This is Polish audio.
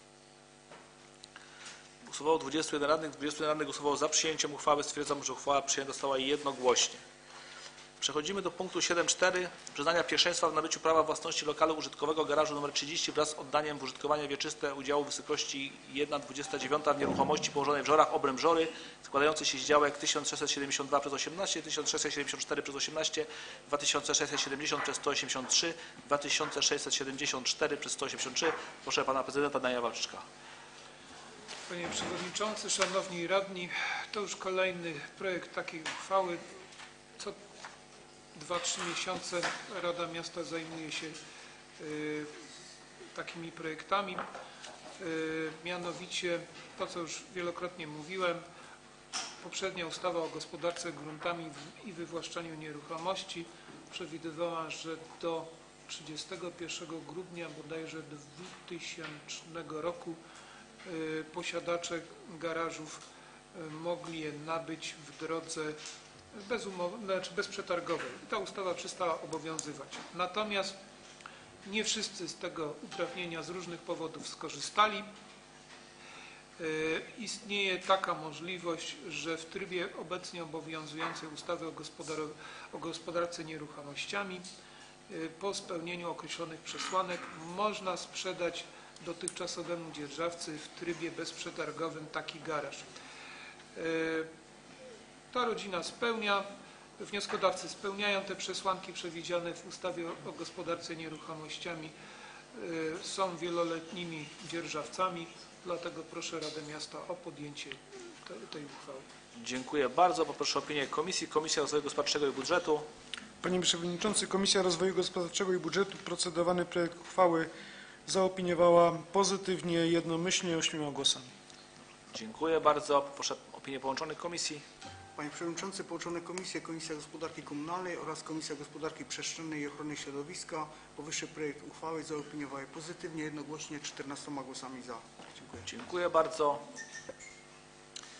Głosowało 21 radnych, 21 radnych głosowało za przyjęciem uchwały. Stwierdzam, że uchwała przyjęta została jednogłośnie. Przechodzimy do punktu 7.4. Przyznania pierwszeństwa w nabyciu prawa własności lokalu użytkowego garażu nr 30 wraz z oddaniem w użytkowanie wieczyste udziału w wysokości 1,29 w nieruchomości położonej w Żorach obręb Żory składający się z działek 1672 przez 18, 1674 przez 18, 2670 przez 183, 2674 przez 183. Proszę pana prezydenta Daniela Walczyczka. Panie Przewodniczący, Szanowni Radni, to już kolejny projekt takiej uchwały 2-3 miesiące Rada Miasta zajmuje się y, takimi projektami. Y, Mianowicie to, co już wielokrotnie mówiłem, poprzednia ustawa o gospodarce gruntami i wywłaszczaniu nieruchomości przewidywała, że do 31 grudnia bodajże 2000 roku y, posiadacze garażów mogli je nabyć w drodze bezumow- znaczy bezprzetargowej. I Ta ustawa przestała obowiązywać. Natomiast nie wszyscy z tego uprawnienia z różnych powodów skorzystali. Y, Istnieje taka możliwość, że w trybie obecnie obowiązującej ustawy o, gospodar- o gospodarce nieruchomościami y, po spełnieniu określonych przesłanek można sprzedać dotychczasowemu dzierżawcy w trybie bezprzetargowym taki garaż. Ta rodzina spełnia, wnioskodawcy spełniają te przesłanki przewidziane w ustawie o- gospodarce nieruchomościami, y, są wieloletnimi dzierżawcami, dlatego proszę Radę Miasta o podjęcie te, tej uchwały. Dziękuję bardzo. Poproszę o opinię komisji. Komisja Rozwoju Gospodarczego i Budżetu. Panie Przewodniczący, Komisja Rozwoju Gospodarczego i Budżetu procedowany projekt uchwały zaopiniowała pozytywnie, jednomyślnie, ośmioma głosami. Dziękuję bardzo. Poproszę o opinię połączonych komisji. Panie Przewodniczący, połączone komisje, Komisja Gospodarki Komunalnej oraz Komisja Gospodarki Przestrzennej i Ochrony Środowiska powyższy projekt uchwały zaopiniowały pozytywnie, jednogłośnie 14 głosami za. Dziękuję. Dziękuję bardzo.